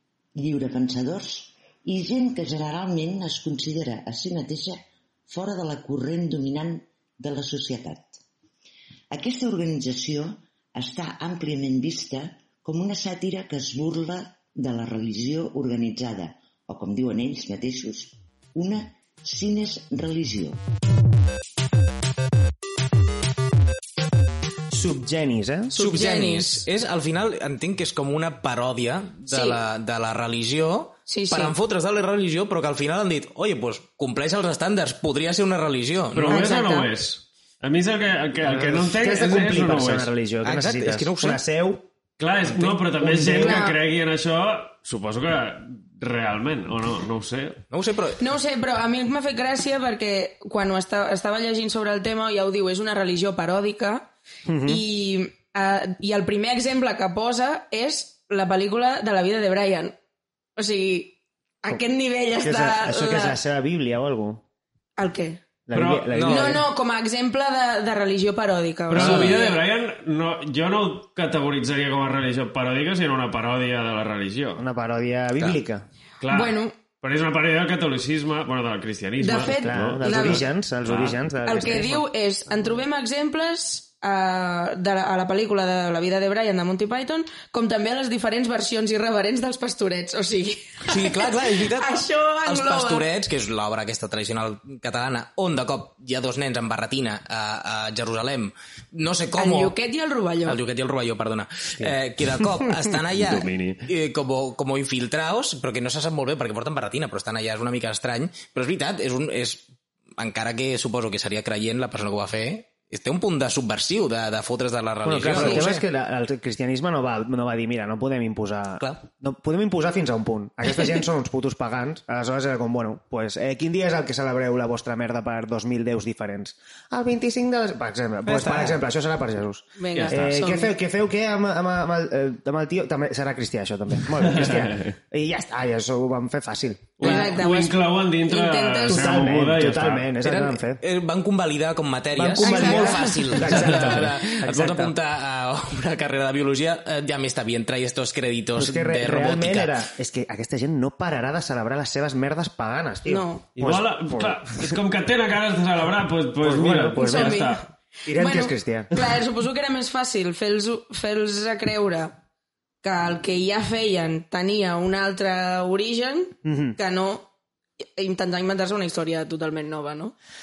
lliurepensadors i gent que generalment es considera a si mateixa fora de la corrent dominant de la societat. Aquesta organització està àmpliament vista com una sàtira que es burla de la religió organitzada, o com diuen ells mateixos, una cines religió. Subgenis, eh? Subgenis. És, al final, entenc que és com una paròdia de, Sí. la, de la religió Sí, per sí. enfotre's de la religió, però que al final han dit oye, pues, compleix els estàndards, podria ser una religió. Però ho és o no ho Exacte. és? A mi és el que, el que, el que no entenc Què és, has de és complir o per no ho ser és. una religió? Què Exacte, necessites? és que no ho sé. Una seu? Clar, és, no, però també és gent que Clar. cregui en això, suposo que realment, o no, no ho sé. No ho sé, però... No ho sé, però a mi m'ha fet gràcia perquè quan ho esta, estava llegint sobre el tema ja ho diu, és una religió paròdica Mhm. i, eh, i el primer exemple que posa és la pel·lícula de la vida de Brian. O sigui, a aquest nivell Què és, està... la- això que és la seva Bíblia o alguna cosa? El què? La Però, Bíblia, la no. Bíblia. No, no, com a exemple de, de religió paròdica. eh. Però Ah, o la sigui, vida de Brian no, jo no ho categoritzaria com a religió paròdica, sinó una paròdia de la religió. Una paròdia bíblica. Clar, Bueno. però és una paròdia del catolicisme, bueno, del cristianisme. De fet, Clar, No, dels la- orígens, els orígens. De El que diu és, en trobem exemples eh, de la, a la pel·lícula de la vida de Brian de Monty Python, com també a les diferents versions irreverents dels pastorets, o sigui... Sí, clar, clar, és veritat. Això Els engloba. Pastorets, que és l'obra aquesta tradicional catalana, on de cop hi ha dos nens en barretina a, a Jerusalem, no sé com... El Lluquet i el Rovelló. Ah. El Lluquet i el Rovelló, perdona. Eh, que de cop estan allà Domini. eh, com, com infiltraos, però que no se sap molt bé perquè porten barretina, però estan allà, és una mica estrany. Però és veritat, és un, és, encara que suposo que seria creient la persona que ho va fer, té un punt de subversiu de, de fotre's de la Bueno, clar, religió. però el no ho tema sé. és que la, el cristianisme no va, no va dir mira, no podem imposar... Clar. No, podem imposar fins a un punt. Aquesta gent són uns putos pagans. Aleshores era com, bueno, pues, eh, quin dia és el que celebreu la vostra merda per 2.000 déus diferents? El 25 de... les- Per exemple, pues, per exemple això serà per Jesús. Vinga, eh, som-hi. què feu, què feu què amb, amb, amb, el, eh, amb el tio? També serà cristià, això, també. Molt bé, cristià. I ja està, ja això ho vam fer fàcil. Ho, Exacte, ho ho has- inclouen dintre de la Intentes- seva moguda i ja està. totalment, és el que Eren, vam fer. eh, van convalidar com matèries Van convalidar. molt fàcil. Exacte. De- de- Et vols Exacte. apuntar a una carrera de biologia, eh, ja me está bien, trae estos Però créditos és que re de realment robótica. era... És que aquesta gent no pararà de celebrar les seves merdes paganes, tio. No. Igual, eh, clar, és com que tenen ganes de celebrar, doncs pues, Pues pues mira, mira, pues ja Som-hi. està. Direm que és cristià. Clar, suposo que era més fàcil fer-los fer a creure que el que ja feien tenia un altre origen Mhm. que no intentar inventar-se una història totalment nova, no?